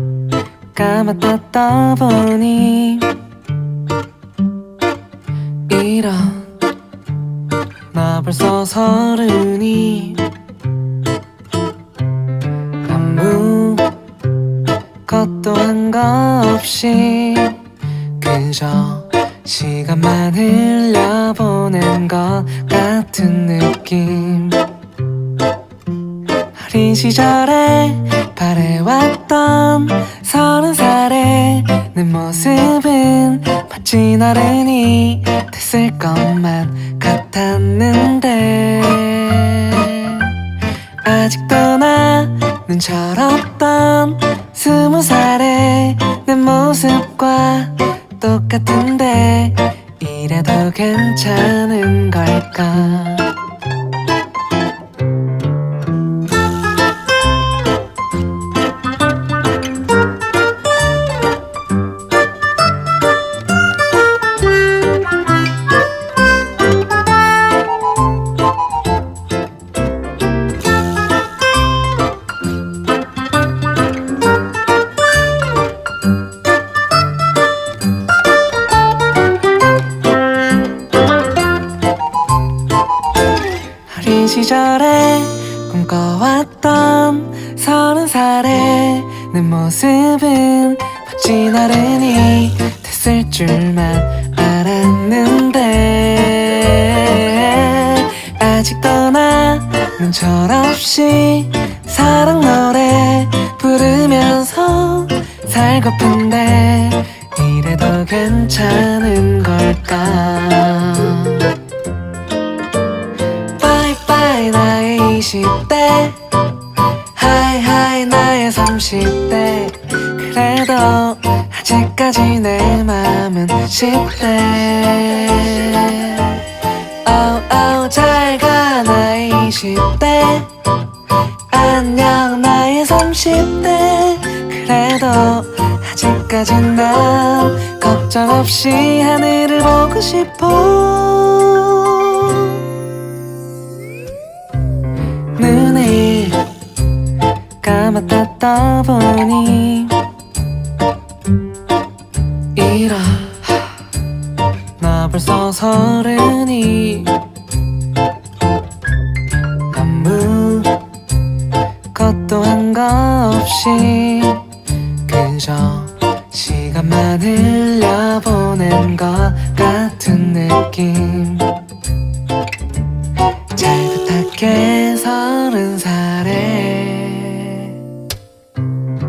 감았다 떠보니 이런 나 벌써 서른이 아무 것도 한 거 없이 그저 시간만 흘려보낸 것 같은 느낌. 어린 시절에 바래왔던 내 모습은 마치 나른이 됐을 것만 같았는데 아직도 나는 철없던 스무 살의 내 모습과 똑같은데 이래도 괜찮은 걸까 시절에 꿈꿔왔던 서른 살의 내 모습은 마치 나른이 됐을 줄만 알았는데 아직도 나는 철없이 사랑 노래 부르면서 살고픈데 이래도 괜찮은 걸까 30대. 하이 하이 나의 30대. 그래도 아직까지 내 맘은 10대. 아우, 잘가 나의 20대. 안녕 나의 30대. 그래도 아직까진 난 걱정 없이 하늘을 보고 싶어. 잘못됐다 보니 이라. 나 벌써 서른이. 아무 것도 한 거 없이 그저 시간만 흘려보낸 것 같은 느낌. 잘 부탁해 서른 살